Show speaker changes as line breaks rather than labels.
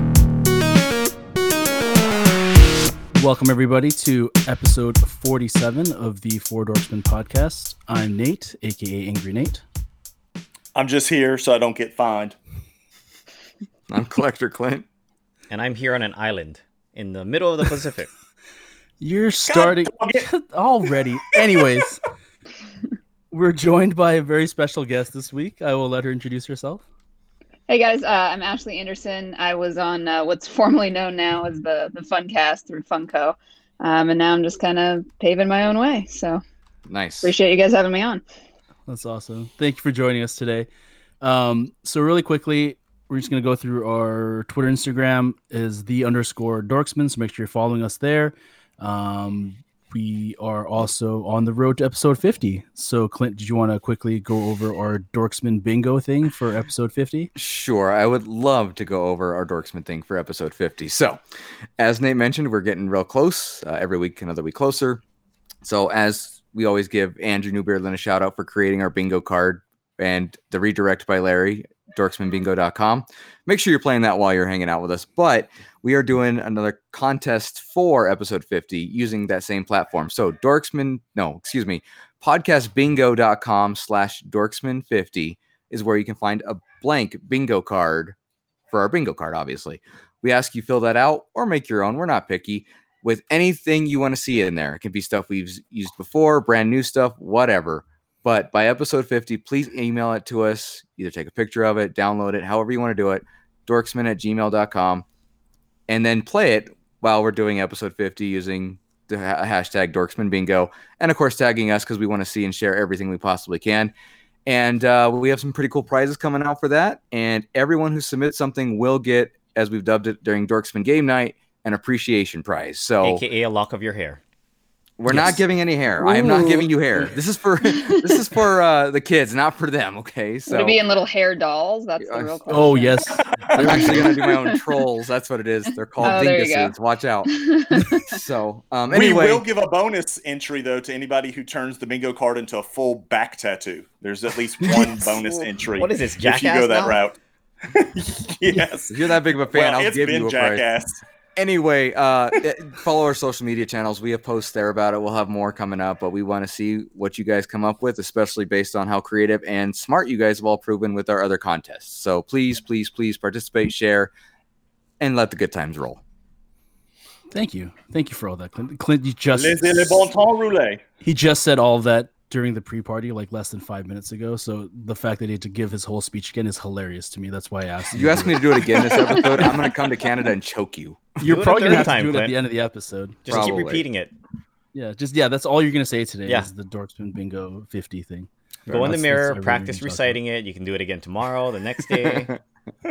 Welcome, everybody, to episode 47 of the Four Dorksmen podcast. I'm Nate, aka Angry Nate.
I'm just here so I don't get fined.
I'm Collector Clint.
and I'm here on an island in the middle of the Pacific.
You're starting already. Anyways, we're joined by a very special guest this week. I will let her introduce herself.
Hey guys, uh, I'm Ashley Anderson. I was on uh, what's formerly known now as the the Funcast through Funko, um, and now I'm just kind of paving my own way. So
Nice.
appreciate you guys having me on.
That's awesome. Thank you for joining us today. Um, so really quickly, we're just gonna go through our Twitter, Instagram is the underscore Dorksman. So make sure you're following us there. Um, we are also on the road to episode 50. So Clint, did you want to quickly go over our Dorksman bingo thing for episode 50?
Sure, I would love to go over our Dorksman thing for episode 50. So, as Nate mentioned, we're getting real close. Uh, every week, another week closer. So, as we always give Andrew Newbeardlin a shout out for creating our bingo card and the redirect by Larry, dorksmanbingo.com. Make sure you're playing that while you're hanging out with us. But we are doing another contest for episode 50 using that same platform. So, Dorksman, no, excuse me, podcastbingo.com slash dorksman50 is where you can find a blank bingo card for our bingo card, obviously. We ask you fill that out or make your own. We're not picky with anything you want to see in there. It can be stuff we've s- used before, brand new stuff, whatever. But by episode 50, please email it to us. Either take a picture of it, download it, however you want to do it, dorksman at gmail.com, and then play it while we're doing episode 50 using the ha- hashtag dorksman bingo. And of course, tagging us because we want to see and share everything we possibly can. And uh, we have some pretty cool prizes coming out for that. And everyone who submits something will get, as we've dubbed it during Dorksman Game Night, an appreciation prize.
Oh.
So
AKA a lock of your hair.
we're not giving any hair. I am not giving you hair. This is for this is for uh, the kids, not for them. Okay,
Would
so
it be in little hair dolls? That's the real question.
Oh yes.
I'm actually gonna do my own trolls. That's what it is. They're called
Oh, there you go.
dinguses. Watch out. So um,
We will
anyway,
give a bonus entry though to anybody who turns the bingo card into a full back tattoo. There's at least one bonus entry
What is this,
if
jackass?
you go that
now?
route. yes.
if you're that big of a fan,
Well,
I'll
it's
give you
been
a prize.
jackass.
anyway, uh, it- follow our social media channels. We have posts there about it. We'll have more coming up, but we want to see what you guys come up with, especially based on how creative and smart you guys have all proven with our other contests. So please, please, please participate, share, and let the good times roll.
Thank you. Thank you for all that, Clint. Clint, you just
Les le bon temps roulé.
he just said all that during the pre-party like less than five minutes ago so the fact that he had to give his whole speech again is hilarious to me that's why i asked
You asked me to do it again this episode. I'm going to come to Canada and choke you.
You're
Do it a
probably
third
gonna have
time,
to do it at
Clint.
the end of the episode.
Just
Probably.
keep repeating it.
Yeah, just yeah, that's all you're gonna say today
Yeah.
is the Dorksman Bingo 50 thing.
Go in the
That's- that's
mirror,
everything
practice
we're talking
reciting it. You can do it again tomorrow, the next day.